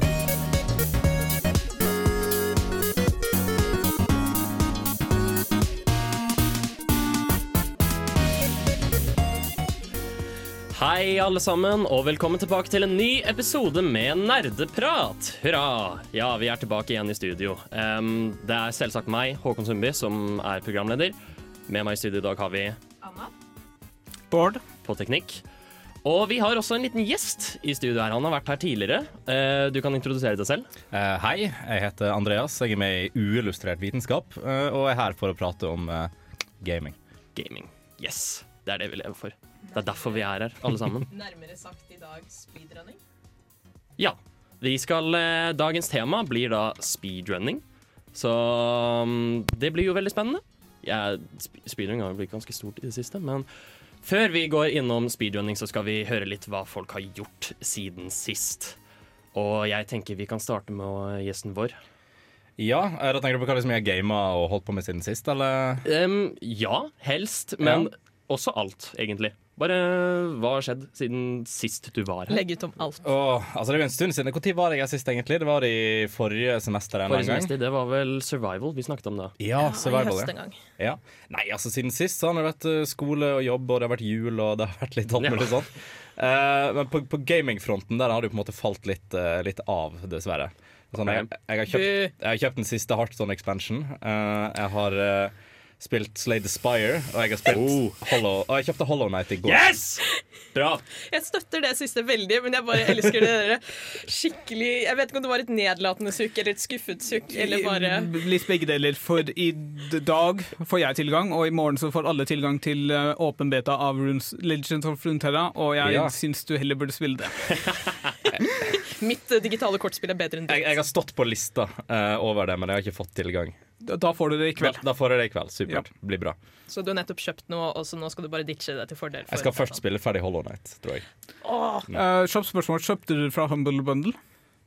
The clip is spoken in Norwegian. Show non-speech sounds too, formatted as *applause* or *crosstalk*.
Alle sammen, og velkommen tilbake til en ny episode med Nerdeprat. Hurra! Ja, vi er tilbake igjen i studio. Um, det er selvsagt meg, Håkon Sundby, som er programleder. Med meg i studio i dag har vi Anna. Bård. på teknikk. Og vi har også en liten gjest i studio her. Han har vært her tidligere. Uh, du kan introdusere deg selv. Uh, hei, jeg heter Andreas. Jeg er med i Uillustrert vitenskap, uh, og er her for å prate om gaming. Gaming. Yes, det er det vi lever for. Det er derfor vi er her, alle sammen. *laughs* Nærmere sagt i dag speedrunning. Ja. Vi skal, eh, dagens tema blir da speedrunning. Så mm, det blir jo veldig spennende. Ja, speedrunning har jo blitt ganske stort i det siste, men før vi går innom speedrunning, så skal vi høre litt hva folk har gjort siden sist. Og jeg tenker vi kan starte med gjesten vår. Ja, eh, da tenker du på hva liksom jeg har gama og holdt på med siden sist, eller? Um, ja, helst, men også alt, egentlig. Bare hva har skjedd siden sist du var her? Legg ut om alt. Åh, altså det er jo en stund siden. Når var jeg her sist, egentlig? Det var i forrige semester en Forrige gang. semester, det var vel Survival vi snakket om da. Ja, I survival, høst ja. en gang. ja. Nei, altså siden sist så har det vært eh, skole og jobb, og det har vært jul, og det har vært litt alt Ja. sånt. Uh, men på, på gamingfronten der har det jo på en måte falt litt, uh, litt av, dessverre. Sånn, jeg, jeg, har kjøpt, jeg har kjøpt den siste Heartstone expansion. Uh, jeg har spilt Slay the Spire, og jeg har spilt Hollow Og jeg kjøpte Hollow Night i går. Yes! Bra! Jeg støtter det siste veldig, men jeg bare elsker det dere skikkelig Jeg vet ikke om det var et nedlatende sukk eller et skuffet sukk, eller bare Litt begge deler. For i dag får jeg tilgang, og i morgen så får alle tilgang til eh, åpen beta av Runes, Legends of Runeterra, og jeg Ja. syns du heller burde spille det. Mitt eh, digitale kortspill er bedre enn Jeg, ditt. jeg har stått på lista uh, over det, men jeg har ikke fått tilgang. Da da får du det i kveld. da får dere det i kveld. Supert. Blir bra. Så du har nettopp kjøpt noe, og så nå skal du bare ditche det til fordel for Jeg skal først spille ferdig Hollow Night, tror jeg. Uh, kjapt spørsmål. Kjøpte du fra Humble Bundle?